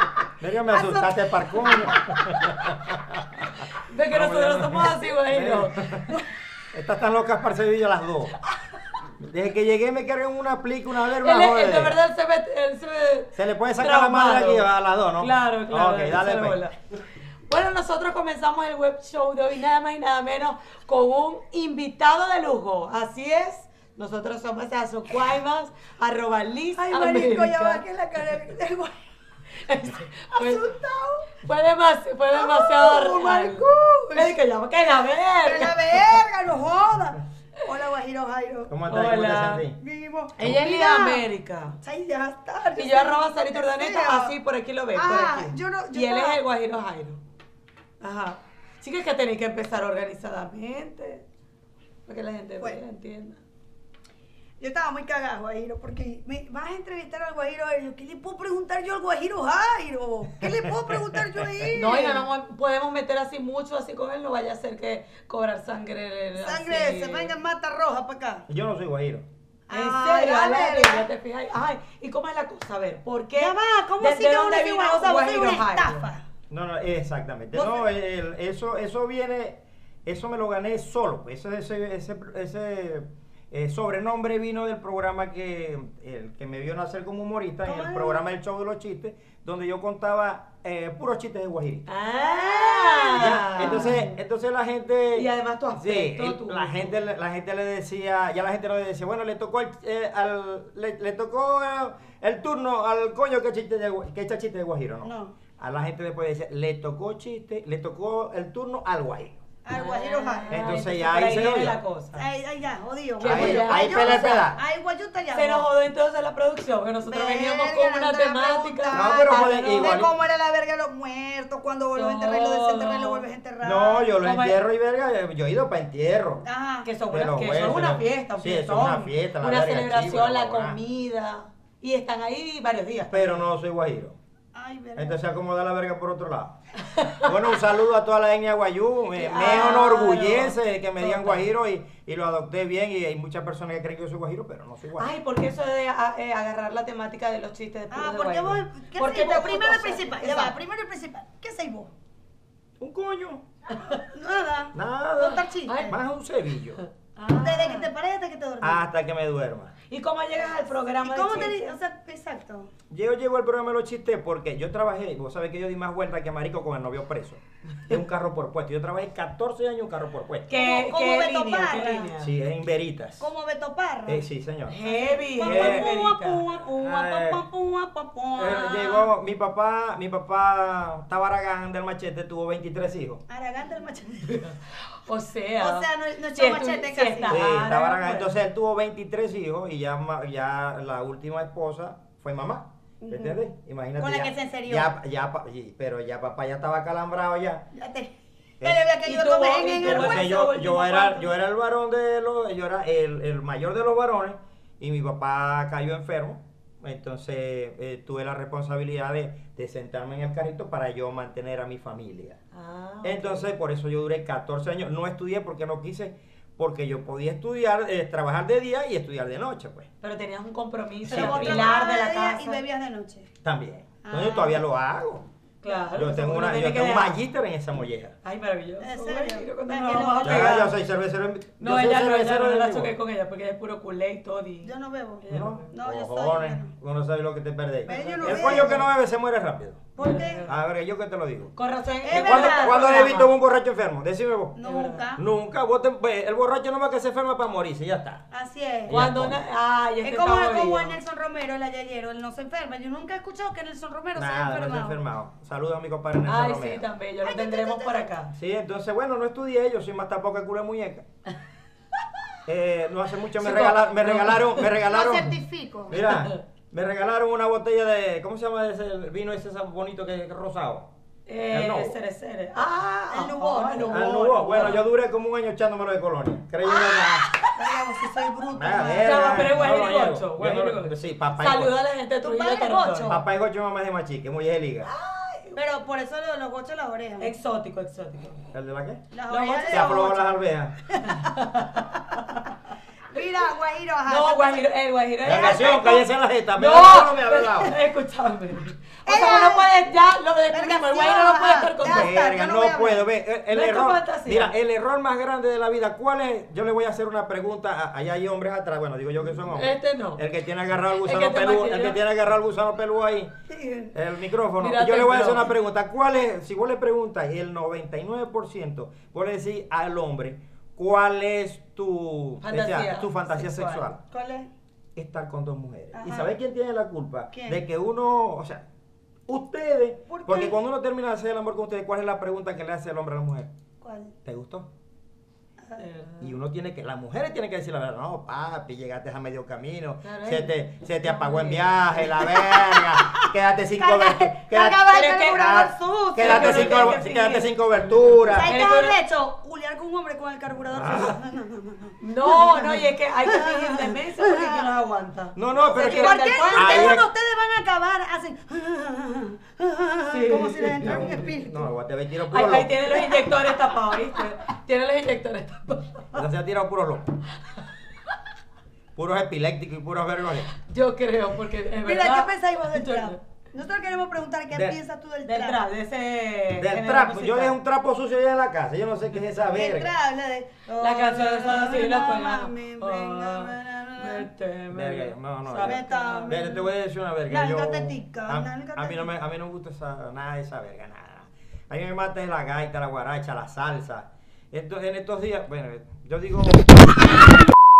Verga, me asustaste, parkour. Ve que No, nosotros bueno. somos así, güey. no. Eh, Estas tan locas para Sevilla las dos. Desde que llegué me cargan una plica, una verga, Él, es- joder. él de verdad se ve, él se ve eh. Se le puede sacar la madre traumado. aquí a las dos, ¿no? Claro, claro. Ok, él dale, se le pues. bola. Bueno, nosotros comenzamos el web show de hoy nada más y nada menos con un invitado de lujo. Así es. Nosotros somos Azucuaymas, arroba Liz Ay, marico, ya va América. Este, que la cara del güey. Fue- Asustado. Fue demasiado, fue Pues, demasiado Oh, real. my gosh. Ey, que ya va, que la Pero la verga. verga, no joda. Hola, Guajiro Jairo. ¿Cómo estás? ¿Cómo Hola. te sentí? Vivimos. Ella es Liz Mira, América. Seis días tarde. Y yo arroba Sarita Urdaneta, Tercera. así por aquí lo ves, Ah, por aquí. yo no- yo y él estaba- es el Guajiro Jairo. Ajá. Chicas, que tenéis que empezar organizadamente. Para que la gente Bueno. vea, entienda. Yo estaba muy cagada, Guajiro, porque me vas a entrevistar al Guajiro. y yo, ¿Qué le puedo preguntar yo al Guajiro Jairo? ¿Qué le puedo preguntar yo a él? No, oiga, no podemos meter así mucho, así con él, no vaya a ser que cobrar sangre. Sangre, se venga mata roja para acá. Yo no soy guajiro. En serio, Ay, a la vale. verga, te fijas. Ay, ¿y cómo es la cosa? A ver, ¿por qué? Ya va, ¿cómo ¿Desde así que dónde una vino O sea, vos sois Guajiro una Jairo? estafa. No, no, exactamente. ¿Vos- No, el- eso, eso viene, eso me lo gané solo. pues, Ese, ese, ese, ese, eh, sobrenombre vino del programa que, el que me vio nacer como humorista, en ¿Cómo el es? programa El Show de los Chistes, donde yo contaba eh, puros chistes de guajirito. Ah, Ya, Entonces, entonces la gente. Y además tu aspecto, Sí, tu- la, gente, le- la gente le decía, ya la gente le decía, bueno, le tocó, el- eh, al, le, le tocó eh, el turno al coño que, chiste de gua- que echa chiste de guajiro, ¿no? No. A la gente después decía, le tocó chiste, le tocó el turno al guajiro. Al Guajiro Jairo. Entonces, Ah. por ya ahí se viene odia. la cosa. Ay, ay, ya, jodido. Qué Ay, bueno. Ahí yo pela no el sé. pedal. Ay, guayuta ya. Se nos no. jodió entonces la producción, que nosotros Verga, veníamos con no una te la temática. preguntas. No, pero Ah, joder, no. igual- De cómo era la verga de los muertos, cuando vos lo No, enterrás y lo desenterrás y no. lo vuelves a enterrar. No, yo lo ¿Cómo es? entierro y verga, yo he ido para entierro. Ajá. Que son, De unas- los que huesos, son una ¿no? fiesta, un Sí, eso es fiestón, una fiesta, la una verga, chivo, celebración, la la huevonada. comida. Y están ahí varios días. Pero no soy guajiro. Ay, verga. Entonces acomoda la verga por otro lado. Bueno, un saludo a toda la etnia guayú. Me, me Claro. enorgullece de que me digan Total. guajiro y, y lo adopté bien. Y hay muchas personas que creen que yo soy guajiro, pero no soy guajiro. Ay, ¿por qué eso de a- eh, agarrar la temática de los chistes de puros Ah, de porque vos. Guaidó? ¿Qué Porque seis vos? vos- Primero el o sea, principal. Ya exacto. va, primero el principal. ¿Qué seis vos? Un coño. Nada. Nada. Contar chistes. Ay, Más un cebillo. Ah. Desde que te pares hasta que te dormís. Hasta que me duerma. ¿Y cómo llegas al ¿Y programa de cómo te chistes? di- O sea, exacto. Yo llevo el programa de los chistes porque yo trabajé, vos sabés que yo di más vueltas que marico con el novio preso. Es un carro por puesto. Yo trabajé 14 años en un carro por puesto. ¿Qué, ¿Cómo- qué cómo Beto línea? ¿Qué Parra? línea? Sí, es en Veritas. Como Beto Parra. Eh, sí, señor. Heavy, Pua, Eh, heavy. pua, Erika. pua, pua, Eh, pua, pua, pua, pua. Eh, llegó mi papá, mi papá Tabaragán del Machete tuvo 23 hijos. Aragán del machete. O sea, O sea, no- no si echó estu- machete si casi. está- Sí, ah, Tabaragán. pues. bueno. Entonces él tuvo 23 hijos y ya, ma- ya la última esposa fue mamá. ¿Entiendes? Imagínate. Con la ya- que se enserió. Ya, ya pa- sí, pero ya papá ya estaba calambrado ya. Ya te. Ya le había caído Y el tuvo- comer y pues, en el tuvo- hueso. Entonces hueso, yo, el yo último era, cuarto. yo era el varón de los, yo era el, el mayor de los varones y mi papá cayó enfermo. Entonces eh, tuve la responsabilidad de, de sentarme en el carrito para yo mantener a mi familia. Ah, Entonces, por eso yo duré 14 años. No estudié porque no quise, porque yo podía estudiar, eh, trabajar de día y estudiar de noche, pues, pero tenías un compromiso, Sí, Pero vos pilar trabajabas de la de día casa. y bebías de noche. también. Entonces, Ah. yo todavía lo hago. Claro. Yo pues, tengo, uno una, tiene yo que tengo un dejar- malliter en esa molleja. Ay, maravilloso. ¿En güey, serio? mira cuando Ay, nos qué vamos a loco. Ya, pegar. yo soy cervecero. en- yo No, soy ella no, ella cervecero no, de no la mi choqué boda. con ella porque ella es puro culé y todo. y- Yo no bebo. Ella no ¿No? bebe. No, yo soy- Cojones, vos no sabes lo que te perdés. Pero yo no el veo. coño que no bebe se muere rápido. ¿Por qué? A ver, yo que te lo digo. Con razón. Es ¿Cuándo, verdad, Ah. cuándo programa. he visto un borracho enfermo? Decime vos. Nunca. Nunca. Vos te- el borracho no va que se enferma para morirse, ya está. Así es. Cuando na- Ay, este Es como, está como jodido. el Nelson Romero, el ayayero, él no se enferma. Yo nunca he escuchado que Nelson Romero se haya Nada, no se ha enfermado. enfermado. Saludos a mi compadre Nelson Ay, Romero. sí, también. Ya lo Ay, te- te- tendremos te- por te- acá. Sí, entonces, bueno, no estudié, yo soy más tapado que culo de muñeca. Eh, no hace mucho me, Chico, regala- me no. regalaron, me Lo regalaron, certifico. mira, me regalaron una botella de, ¿cómo se llama ese el vino ese tan bonito que es rosado? El nubo. Eh, Cere Cere. Ah, El ajá, nubo, el el nubo. Ah, el nubo, nubo. el Bueno, nubo. yo duré como un año echándomelo de colonia. Creyendo que... Verga, vos sí soy bruto. Nada, madre. verga, Ya va, pero es no lo Guajiro llevo. Gocho, Yo Guajiro no lo- Gocho. Sí, papá y Saluda a gocho. la gente de Tu Trujillo padre es Territorio. gocho. Papá y gocho, mamá es de machique, muy de liga. Pero por eso lo de los gochos en las orejas. Exótico, exótico. ¿El de la qué? Las Los orejas gochos de Se los aflojó gochos. las alveas. Mira, Guajiro, ajá. No, Guajiro, el Guajiro. La canción, cállese la jeta. me No, da- no me ha hablado. escúchame. O Ella sea, uno es- puede ya, lo descubrimos. El Guairo no Vergación, puede estar ajá, contento. ya está, Verga, yo no no voy a puedo. hablar. Ve, eh, el No es tu error, fantasía. mira, el error más grande de la vida, ¿cuál es? Yo le voy a hacer una pregunta. a- Allá hay hombres atrás. Bueno, digo yo que son hombres. Este no. El que tiene agarrado el El que gusano te peludo, maquilló. el que tiene agarrado el gusano peludo ahí. Sí. El micrófono. Mira, yo le voy a hacer tembló. una pregunta. ¿Cuál es, si vos le preguntas el 99%, vos le decís al hombre, ¿cuál es tu Fantasía o sea, tu fantasía sexual. sexual? ¿Cuál es? Estar con dos mujeres. ¿Y Ajá. sabés quién tiene la culpa? ¿Quién? De que uno, o sea, ustedes, ¿Por qué? porque cuando uno termina de hacer el amor con ustedes, ¿cuál es la pregunta que le hace el hombre a la mujer? ¿Cuál? ¿Te gustó? Ajá. De verdad. Y uno tiene que, las mujeres tienen que decir la verdad, no, papi, llegaste a medio camino, Claro, se eh. te, se te apagó en Sí. viaje, la verga, quédate sin Carga- cobertura, quédate, cargaba el pero es que- carburador ah, sucio, quédate yo no sin tengo cober- que quédate seguir. sin cobertura. ¿Sabes qué eh, Pero- Ah. habré hecho? Juliar con un hombre con el carburador sucio. No, no, No, no, no. no, y es que hay que fingir demencia porque es que no aguanta. No, no, Se pero es que- equivoca Cualquier el Ahí cuerpo. es- uno ustedes van a acabar, hacen como si les entrara un espíritu. No, te había tirado Ahí, puro ahí loco. tiene los inyectores tapados, ¿viste? Tiene los inyectores tapados. Entonces se ha tirado puro loco. Puros epilépticos y puros vergones. Yo creo, porque es verdad. Mira, ¿qué pensáis vos del Yo- trap? Nosotros queremos preguntar qué Del- piensas tú del, Del trap. trap, de ese. Del Eh, género trapo. Yo musical. dejé un trapo sucio allá en la casa. Yo no sé qué es esa Del verga. trap, la de. La canción de Solo si los Mami, Oh, Oh, venga, pegamos. venga, Verga, no, no, Métame. Mira, te voy a decir una verga. Yo, Nalgate tica, a, nalgate a mí no me, a mí no me gusta esa- nada de esa verga, nada. A mí me mata es la gaita, la guaracha, la salsa. Esto- en estos días, bueno, yo digo.